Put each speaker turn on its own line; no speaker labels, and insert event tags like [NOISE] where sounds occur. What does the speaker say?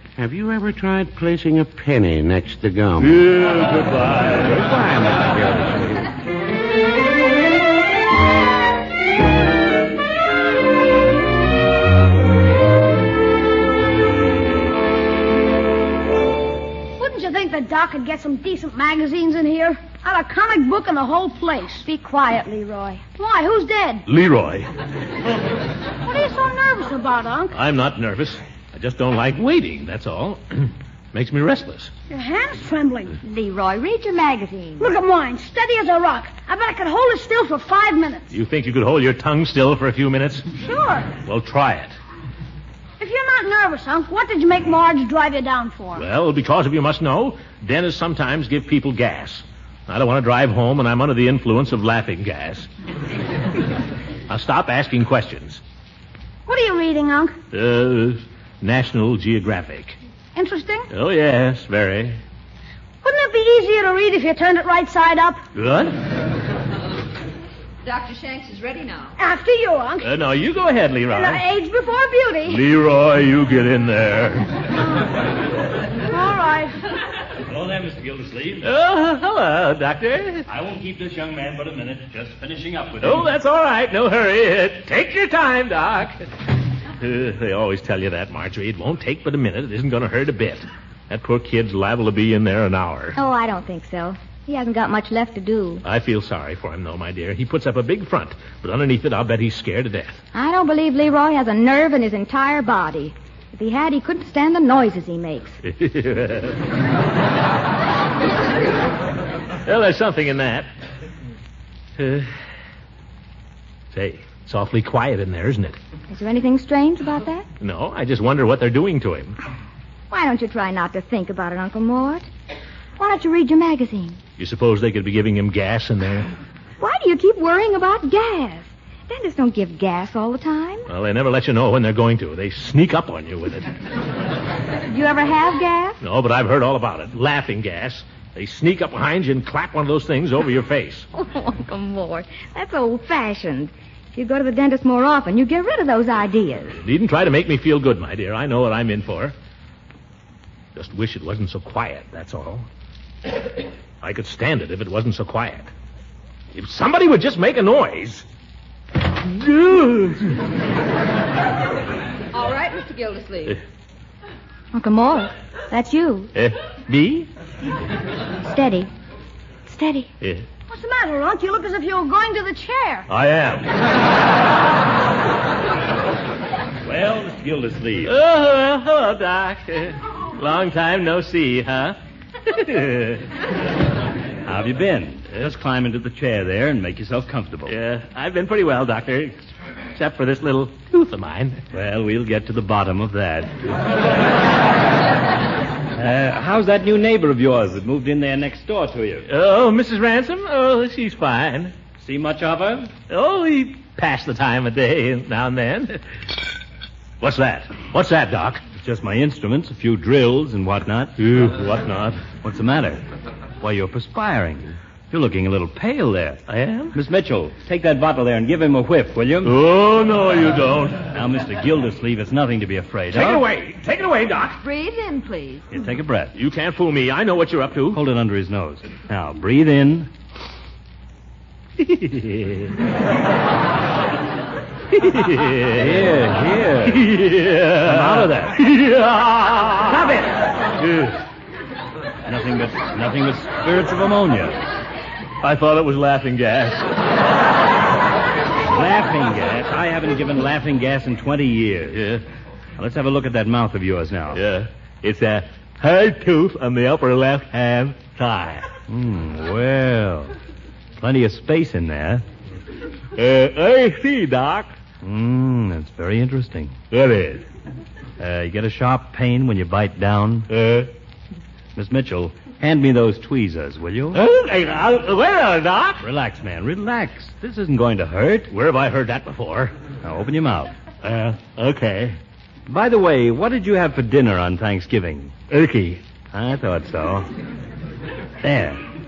Have you ever tried placing a penny next to gum?
goodbye.
Why, Mr. Gildersleeve?
Wouldn't you think the doc could get some decent magazines in here? Out a comic book and the whole place.
Be quiet, Leroy.
Why, who's dead?
Leroy,
What are you so nervous about, Unc?
I'm not nervous. I just don't like waiting, that's all. [CLEARS THROAT] Makes me restless.
Your hand's trembling.
Leroy, read your magazine.
Look at mine, steady as a rock. I bet I could hold it still for five minutes.
You think you could hold your tongue still for a few minutes?
Sure.
Well, try it.
If you're not nervous, Unc, what did you make Marge drive you down for?
Well, because of you must know, dentists sometimes give people gas. I don't want to drive home, and I'm under the influence of laughing gas. now stop asking questions.
What are you reading, Unc?
Uh, National Geographic.
Interesting?
Oh, yes, very.
Wouldn't it be easier to read if you turned it right side up?
Good.
Dr. Shanks is ready now.
After you, Unc.
Uh, now you go ahead,
Now,
Leroy.
Age before beauty.
Leroy, you get in there.
All right.
Hello there, Mr. Gildersleeve.
Oh, hello, Doctor.
I won't keep this young man but a minute. Just finishing up with him.
Oh, that's all right. No hurry. Uh, Take your time, Doc. Uh, they always tell you that, Marjorie. It won't take but a minute. It isn't going to hurt a bit. That poor kid's liable to be in there an hour.
Oh, I don't think so. He hasn't got much left to do.
I feel sorry for him, though, my dear. He puts up a big front, but underneath it, I'll bet he's scared to death. [LAUGHS]
I don't believe Leroy has a nerve in his entire body. If he had, he couldn't stand the noises he makes.
Well, there's something in that. Uh, say, it's awfully quiet in there, isn't it?
Is there anything strange about that?
No, I just wonder what they're doing to him.
Why don't you try not to think about it, Uncle Mort? Why don't you read your magazine?
You suppose they could be giving him gas in there?
Why do you keep worrying about gas? Dentists don't give gas all the time.
Well, they never let you know when they're going to. They sneak up on you with it.
Did you ever have gas? [LAUGHS]
No, but I've heard all about it. Laughing gas. They sneak up behind you and clap one of those things over your face.
Oh, Uncle Mort, that's old-fashioned. If you go to the dentist more often, you get rid of those ideas.
Needn't try to make me feel good, my dear. I know what I'm in for. Just wish it wasn't so quiet, that's all. [COUGHS] I could stand it if it wasn't so quiet. If somebody would just make a noise.
All right, Mr.
Eh.
Gildersleeve.
Uncle Mort, that's you.
Eh, me?
Steady. Steady.
Eh,
What's the matter, Unc? You look as if you were going to the chair.
I am. Well, Mr. Gildersleeve.
Oh, hello, Doc. Uh, Long time no see, huh?
[LAUGHS] How have you been? Just climb into the chair there and make yourself comfortable.
Yeah, I've been pretty well, Doctor, except for this little tooth of mine.
Well, we'll get to the bottom of that. [LAUGHS] Uh, how's that new neighbor of yours that moved in there next door to you?
Oh, Mrs. Ransom? Oh, she's fine.
See much of her?
Oh, we pass the time of day now and then. What's that? What's that, Doc?
Just my instruments, a few drills and whatnot.
Ooh, whatnot.
What's the matter? Why, you're perspiring. You're looking a little pale there.
I am?
Miss Mitchell, take that bottle there and give him a whiff, will you?
Oh, no, you don't.
Now, Mr. Gildersleeve, it's nothing to be afraid
Take
of.
it away. Take it away, Doc.
Breathe in, please.
Here, take a breath.
You can't fool me. I know what you're up to.
Hold it under his nose. Now,
[LAUGHS]
breathe in. [LAUGHS] Here, here. [LAUGHS] Come out of there. Stop it. nothing but nothing but spirits of ammonia.
I thought it was laughing gas.
Laughing gas. I haven't given laughing gas in 20 years.
Yeah.
Now, let's have a look at that mouth of yours now.
Yeah. It's a hard tooth on the upper left hand thigh.
Hmm, well, plenty of space in there.
Uh, I see, Doc.
Mmm, that's very interesting.
That is.
Uh, you get a sharp pain when you bite down.
Uh,
Miss Mitchell, hand me those tweezers, will you?
okay, Uh, I'll- well, Doc.
Relax, man, relax. This isn't going to hurt.
Where have I heard that before?
Now open your mouth.
Uh, okay.
By the way, what did you have for dinner on Thanksgiving?
Irky.
I thought so. There.